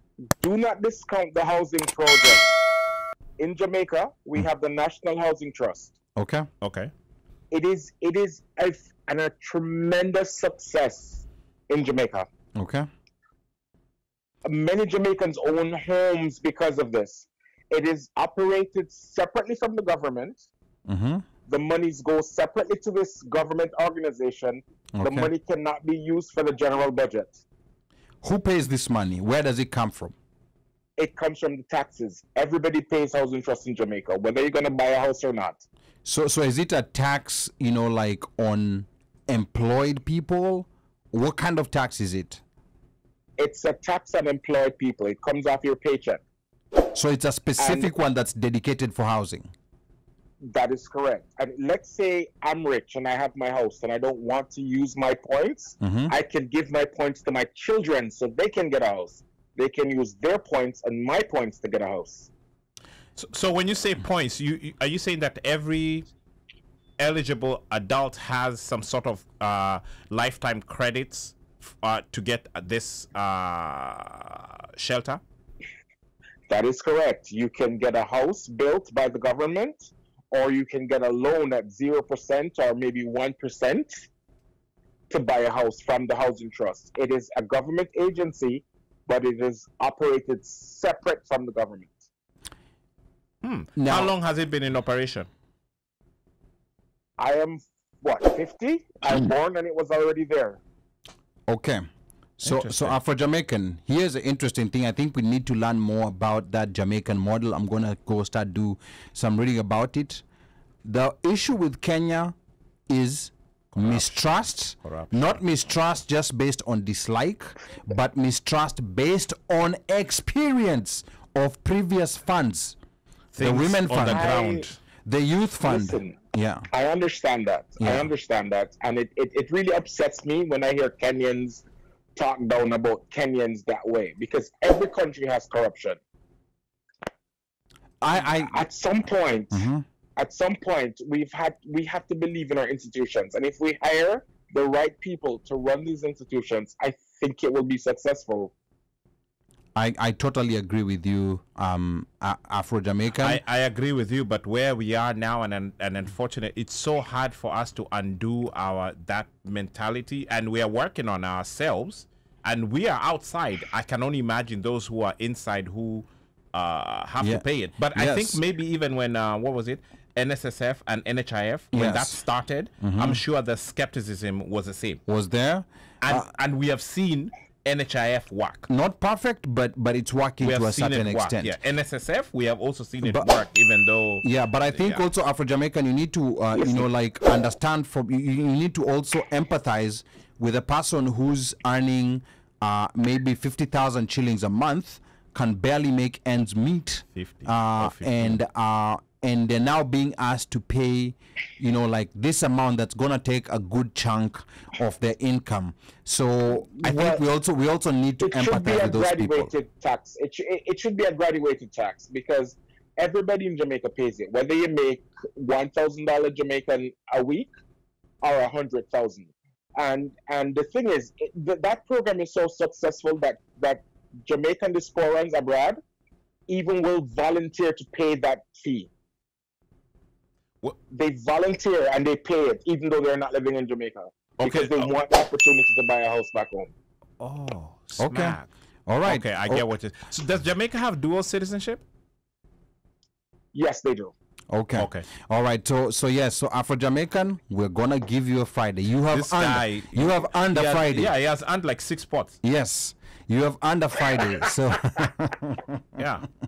Do not discount the housing project. In Jamaica, we hmm. have the National Housing Trust. Okay. Okay. It is it is a, and a tremendous success in Jamaica. Okay. Many Jamaicans own homes because of this. It is operated separately from the government. Mm-hmm. The monies go separately to this government organization. The money cannot be used for the general budget. Who pays this money? Where does it come from? It comes from the taxes. Everybody pays housing trust in Jamaica, whether you're going to buy a house or not. So, so is it a tax, you know, like on employed people? What kind of tax is it? It's a tax on employed people. It comes off your paycheck. So it's a specific one that's dedicated for housing. That is correct. And let's say I'm rich and I have my house and I don't want to use my points. Mhm. I can give my points to my children so they can get a house. They can use their points and my points to get a house. So, so when you say points, you, you are you saying that every eligible adult has some sort of uh, lifetime credits f- uh, to get this uh, shelter? That is correct. You can get a house built by the government, or you can get a loan at 0% or maybe 1% to buy a house from the Housing Trust. It is a government agency, but it is operated separate from the government. Hmm. Now- How long has it been in operation? I am, what, 50? I'm born and it was already there. Okay. So, so. Afro Jamaican, here's an interesting thing. I think we need to learn more about that Jamaican model. I'm gonna go start do some reading about it. The issue with Kenya is mistrust, Corruption. not mistrust just based on dislike, but mistrust based on experience of previous funds. the Things women on fund, the ground. The youth fund. Listen, yeah. I understand that. I understand that. And it, it, it really upsets me when I hear Kenyans talk down about Kenyans that way because every country has corruption. I, I At some point, Mhm. at some point, we've had we have to believe in our institutions. And if we hire the right people to run these institutions, I think it will be successful. I, I totally agree with you, um, Afro Jamaican. I, I agree with you, but where we are now, and and and unfortunate, it's so hard for us to undo our that mentality, and we are working on ourselves, and we are outside. I can only imagine those who are inside who uh, have Yeah. to pay it. But I think maybe even when uh, what was it, NSSF and NHIF, when that Yes. Mm-hmm. started, I'm sure the skepticism was the same, was there. and Uh, and we have seen NHIF work. not perfect, but but it's working to a certain extent. Yeah, NSSF, we have also seen it But- work, even though Yeah, but I think Yeah. also Afro Jamaican, you need to, uh, you know, like understand from you, you need to also empathize with a person who's earning uh, maybe fifty thousand shillings a month, can barely make ends meet, 50 uh, 50. and uh, and they're now being asked to pay, you know, like this amount that's gonna take a good chunk of their income. So I Well, think we also we also need to empathize with those people. it should be a with those people. graduated tax. It, sh- it it should be a graduated tax because everybody in Jamaica pays it, whether you make one thousand dollar Jamaican a week or a hundred thousand. And and the thing is, it, th- that program is so successful that that Jamaican diasporans abroad even will volunteer to pay that fee. Wha- They volunteer and they pay it, even though they're not living in Jamaica, because they uh, want the opportunity to buy a house back home. Oh, Okay. All right. Okay, I Oh, get what it. So does Jamaica have dual citizenship? Yes, they do. Okay. Okay. All right. So so yes. So Afro Jamaican, we're gonna give you a Friday. You have This earned. guy, you have earned a Friday. Yeah, he has earned like six spots. Yes. You have a Friday. so Yeah.